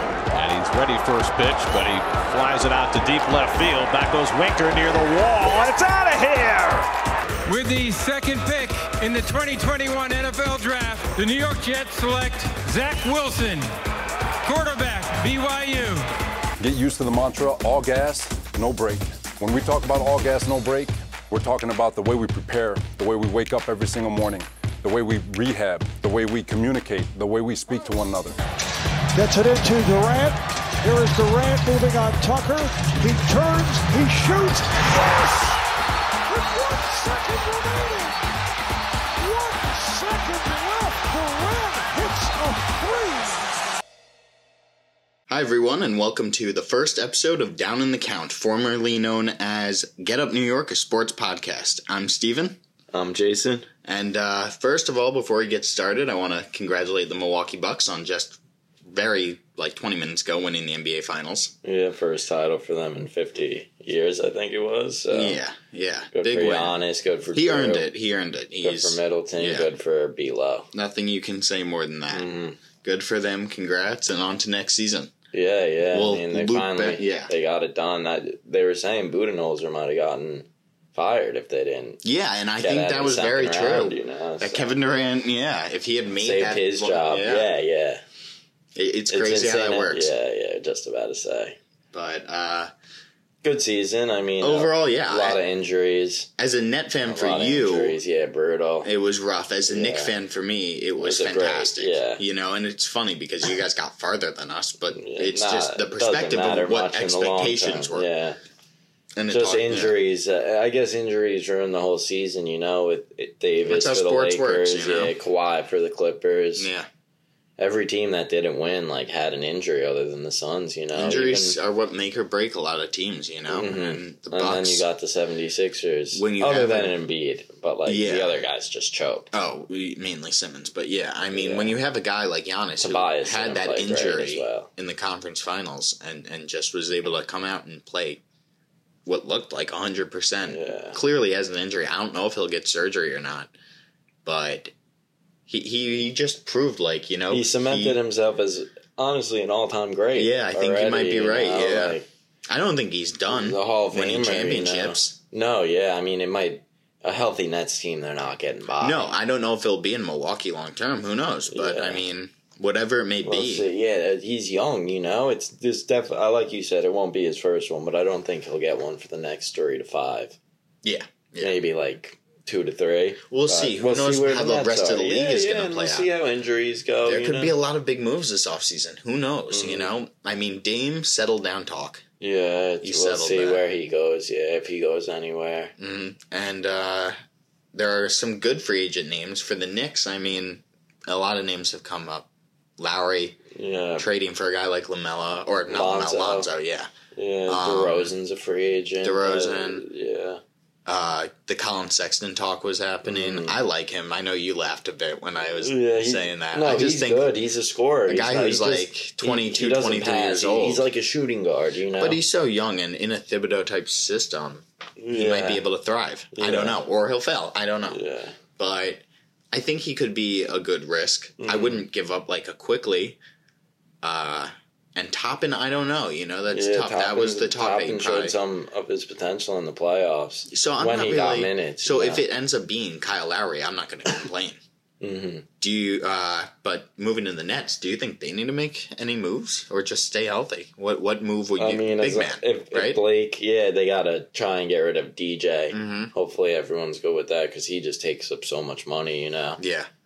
And he's ready first pitch, but he flies it out to deep left field. Back goes Winker near the wall, and it's out of here. With the second pick in the 2021 NFL Draft, the New York Jets select Zach Wilson, quarterback, BYU. Get used to the mantra all gas, no break. When we talk about all gas, no break, we're talking about the way we prepare, the way we wake up every single morning, the way we rehab, the way we communicate, the way we speak to one another. Gets it into Durant. Here is Durant moving on Tucker. He turns. He shoots. Yes! With one second remaining. One second left. Durant hits a three. Hi, everyone, and welcome to the first episode of Down in the Count, formerly known as Get Up New York, a sports podcast. I'm Steven. I'm Jason. And uh, first of all, before we get started, I want to congratulate the Milwaukee Bucks on just very, like 20 minutes ago, winning the NBA Finals. Yeah, first title for them in 50 years, I think it was. So. Yeah, yeah. Good Big for win. Giannis. Good for He Drew, earned it. He earned it. Good He's for Middleton. yeah. Good for Below. nothing you can say more than that. Mm-hmm. Good for them. Congrats, and on to next season. Yeah, yeah. Well, I mean, they Luke finally Ben- yeah. they got it done. I, they were saying Budenholzer might have gotten fired if they didn't. Yeah, and I get out think of that the was second very round, true. You know, That so. Kevin Durant, yeah, if he had made saved that his block- job. Yeah, yeah. It- it's It's crazy how that insane. works. Yeah, yeah. Just about to say. But uh, Good season. I mean, uh, Overall, yeah, A lot I- of injuries. as a net fan A for lot of you, injuries. Yeah, brutal. it was rough. As a Nick Yeah. fan for me, it was, Was it great? fantastic. Yeah. You know, and it's funny because you guys got farther than us, but Yeah, it's nah, just the it doesn't perspective matter of what much in the long expectations term. were. Yeah, And it just taught- yeah. injuries. Uh, I guess injuries ruined the whole season. You know, with it- Davis That's how for the sports Lakers, works, you know? yeah, Kawhi for the Clippers. Yeah. Every team that didn't win like had an injury other than the Suns. You know, Injuries Oh, Even- Mhm. Mm-hmm. are what make or break a lot of teams, you know? And the and then Bucks. you got the 76ers. When you other have than an- Embiid, but like Yeah. the other guys just choked. Oh, we- mainly Simmons, but yeah, I mean, Yeah. when you have a guy like Giannis Tobias who had didn't that play great injury as well. in the conference finals and and just was able to come out and play what looked like hundred Yeah. percent, clearly has an injury. I don't know if he'll get surgery or not, but he he, he just proved like you know He cemented Oh, he- himself as honestly an all-time great. Yeah, I think you might already, be right, know, yeah. like, I don't think he's done the Hall of winning Famer, championships. You know? No, yeah, I mean it might a healthy Nets team they're not getting by. No, I don't know if he'll be in Milwaukee long term. Who knows? But Yeah. I mean, whatever it may Well, be, so, yeah, uh, he's young, you know. It's this def. I like you said, it won't be his first one, but I don't think he'll get one for the next three to five, yeah, yeah. maybe like two to three. We'll But see. Who knows how the Nets rest of are. the league Yeah, is yeah, gonna and play We'll out. see how injuries go. There you could know? be a lot of big moves this offseason. Who knows? Mm-hmm. You know? I mean, Dame, settle down talk. yeah. You we'll settle see that. Mm. where he goes. Yeah, if he goes anywhere. And uh, there are some good free agent names for the Knicks. I mean, a lot of names have come up. Lowry Yeah, trading for a guy like Lamella or not Lonzo. Lonzo. Lonzo, yeah. yeah. Um, DeRozan's a free agent. uh, DeRozan. yeah. Uh, the Colin Sexton talk was happening. I like him. I know you laughed a bit when I was Mm-hmm. Yeah, he's- saying that. No, I just he's think good. He's a scorer. a He's guy not- who's he just- like 22, doesn't 23 pass. years He- old. He's like a shooting guard, you know. But he's so young and in a Thibodeau type system, he might be able to thrive. I don't Yeah. know. Or he'll fail. I don't know. Yeah. But I think he could be a good risk. I Mm-hmm. wouldn't give up like a quickly. Uh and Toppin, I don't know. You know, that's yeah, tough. that Toppin- was the top Toppin eight. probably. showed some of his potential in the playoffs. So I'm when not he really, got minutes. So you if know. it ends up being Kyle Lowry, I'm not going to complain. Mm-hmm. Do you? Uh, but moving to the Nets, do you think they need to make any moves or just stay healthy? What what move would you? I mean, big as, man, if, if right? Blake, yeah, they gotta try and get rid of DJ. Mm-hmm. Hopefully, everyone's good with that because he just takes up so much money, you know. yeah,